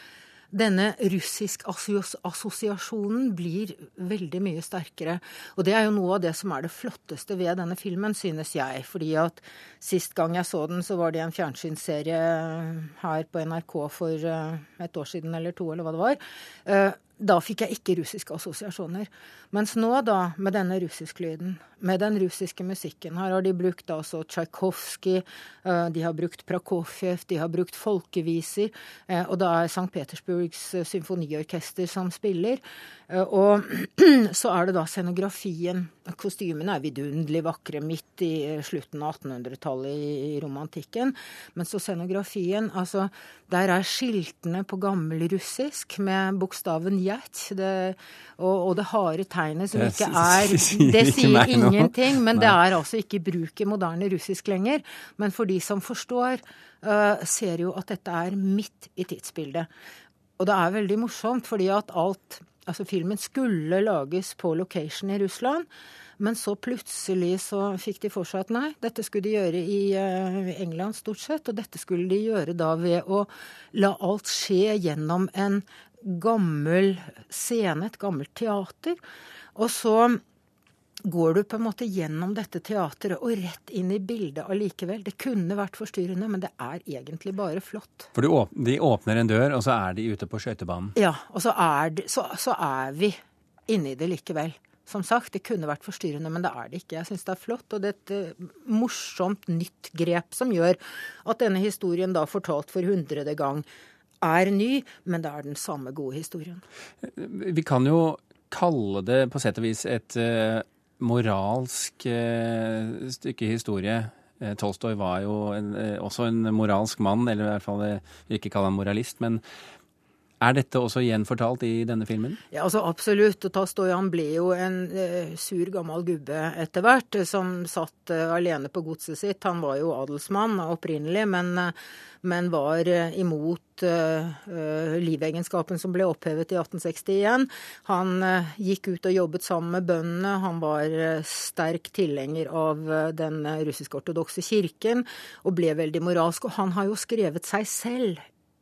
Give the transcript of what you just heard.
denne russisk-assosiasjonen blir veldig mye sterkere. Og det er jo noe av det som er det flotteste ved denne filmen, synes jeg. Fordi at sist gang jeg så den, så var det en fjernsynsserie her på NRK for eh, et år siden eller to, eller hva det var. Da fikk jeg ikke russiske assosiasjoner. Mens nå, da, med denne russisklyden, med den russiske musikken Her har de brukt altså Tsjajkovskij, eh, de har brukt Prakofjev, de har brukt folkeviser, eh, og det er St. Petersburgs eh, symfoniorkester som spiller. Og så er det da scenografien. Kostymene er vidunderlig vakre midt i slutten av 1800-tallet i romantikken. Men så scenografien, altså Der er skiltene på gammelrussisk med bokstaven jet, det, og, og det harde tegnet som ikke er Det sier ingenting, men det er altså ikke bruk i moderne russisk lenger. Men for de som forstår, uh, ser jo at dette er midt i tidsbildet. Og det er veldig morsomt, fordi at alt Altså, filmen skulle lages på location i Russland. Men så plutselig så fikk de for seg at nei, dette skulle de gjøre i uh, England stort sett. Og dette skulle de gjøre da ved å la alt skje gjennom en gammel scene, et gammelt teater. Og så går du på en måte gjennom dette teatret og rett inn i bildet allikevel. Det kunne vært forstyrrende, men det er egentlig bare flott. For de åpner en dør, og så er de ute på skøytebanen? Ja, og så er, de, så, så er vi inne i det likevel. Som sagt, det kunne vært forstyrrende, men det er det ikke. Jeg syns det er flott, og det er et eh, morsomt nytt grep som gjør at denne historien da fortalt for hundrede gang er ny, men det er den samme gode historien. Vi kan jo kalle det på sett og vis et uh, moralsk uh, stykke historie. Uh, Tolstoy var jo en, også en moralsk mann, eller i hvert fall vi ikke kalle ham moralist. men er dette også gjenfortalt i denne filmen? Ja, altså Absolutt. Og ble jo en uh, sur, gammel gubbe etter hvert, som satt uh, alene på godset sitt. Han var jo adelsmann opprinnelig, men, uh, men var imot livegenskapen som ble opphevet i 1861. Han gikk ut og jobbet sammen med bøndene. Han var sterk tilhenger av den russisk-ortodokse kirken og ble veldig moralsk. Og han har jo skrevet seg selv